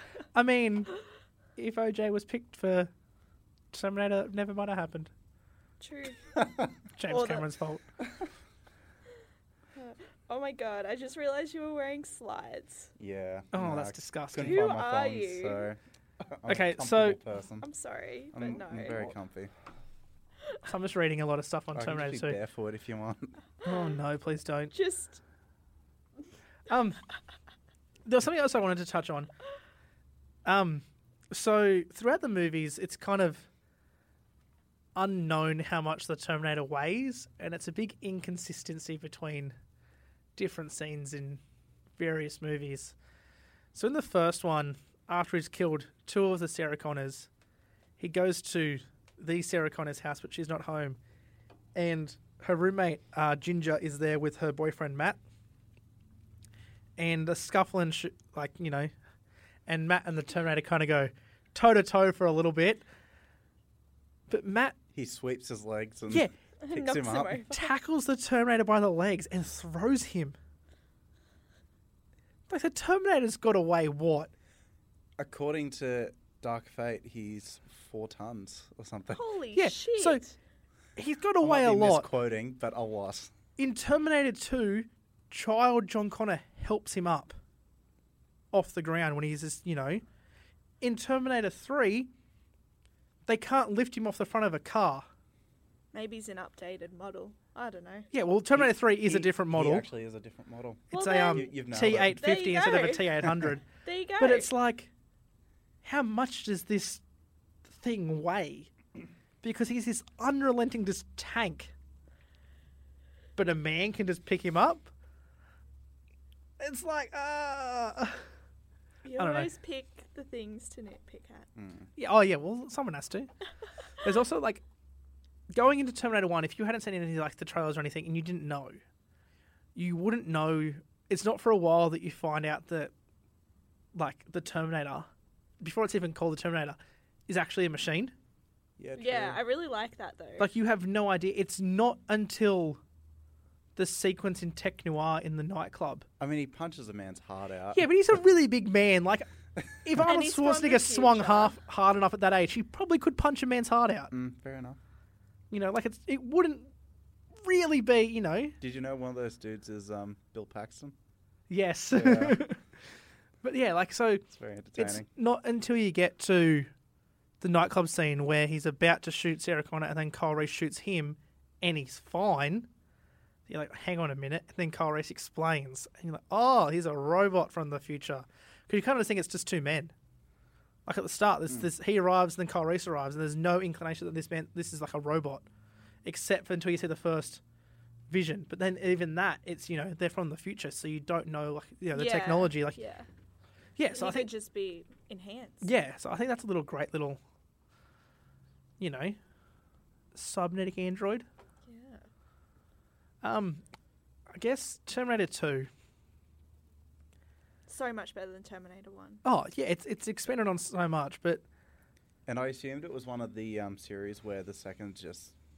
I mean, if OJ was picked for Terminator, it never might have happened. True. James Or the- Cameron's fault. Oh my god, I just realized you were wearing slides. Yeah. Oh, no, that's I disgusting. couldn't Who find my are phone, you? So I'm a Okay, so- comfortable person. I'm sorry, I'm, but I'm no. very comfy. So I'm just reading a lot of stuff on I can Terminator just be 2. barefoot if you want. Oh no, please don't. just Um, there was something else I wanted to touch on. Um, so throughout the movies, it's kind of unknown how much the Terminator weighs, and it's a big inconsistency between different scenes in various movies. So in the first one, after he's killed two of the Sarah Connors, he goes to the Sarah Connor's house, but she's not home. And her roommate, uh, Ginger, is there with her boyfriend, Matt. And the scuffling, sh- like, you know, and Matt and the Terminator kind of go toe to toe for a little bit. But Matt He sweeps his legs and Yeah. picks Knocks him him up. over. tackles the Terminator by the legs and throws him. Like, the Terminator's got away what? According to Dark Fate, he's four tons or something. Holy Yeah, shit. so- He's got I might away a be lot. Misquoting, but I was. in Terminator 2, child John Connor helps him up off the ground when he's just, you know. In Terminator 3, they can't lift him off the front of a car. Maybe he's an updated model. I don't know. Yeah, well, Terminator 3 is a He- different he model. actually is a different model. it's Well, a um, You- you've nailed it. There T850 you instead of a go. T800. There you go. but it's like, how much does this thing weigh? Because he's this unrelenting just tank. But a man can just pick him up? It's like, uh... you I don't know. always pick the things to nitpick at. Yeah, oh yeah, well someone has to. There's also like going into Terminator One, if you hadn't seen any like the trailers or anything and you didn't know, you wouldn't know it's not for a while that you find out that like the Terminator before it's even called the Terminator is actually a machine. Yeah, true. Yeah, I really like that though. Like you have no idea. It's not until the sequence in Tech Noir in the nightclub. I mean, he punches a man's heart out. Yeah, but he's a really big man. Like if Arnold Uh, he's from the Schwarzenegger swung future. half hard enough at that age, he probably could punch a man's heart out. Mm, fair enough. You know, like it's it wouldn't really be, you know. Did you know one of those dudes is um, Bill Paxton? Yes. Yeah. but yeah, like so It's very entertaining. it's not until you get to the nightclub scene where he's about to shoot Sarah Connor and then Kyle Reese shoots him and he's fine. You're like, hang on a minute. And then Kyle Reese explains. And you're like, oh, he's a robot from the future. Because you kind of think it's just two men. Like at the start, this, this, he arrives and then Kyle Reese arrives, and there's no inclination that this man, this is like a robot, except for until you see the first vision. But then even that, it's, you know, they're from the future, so you don't know, like, you know, the Yeah, technology. Like, yeah, yeah, so he I think could just be enhanced. yeah, so I think that's a little great little, you know, cybernetic android. Yeah. Um, I guess Terminator Two. So much better than Terminator One. Oh yeah, it's it's expanded on so much, but and I assumed it was one of the um, series where the second just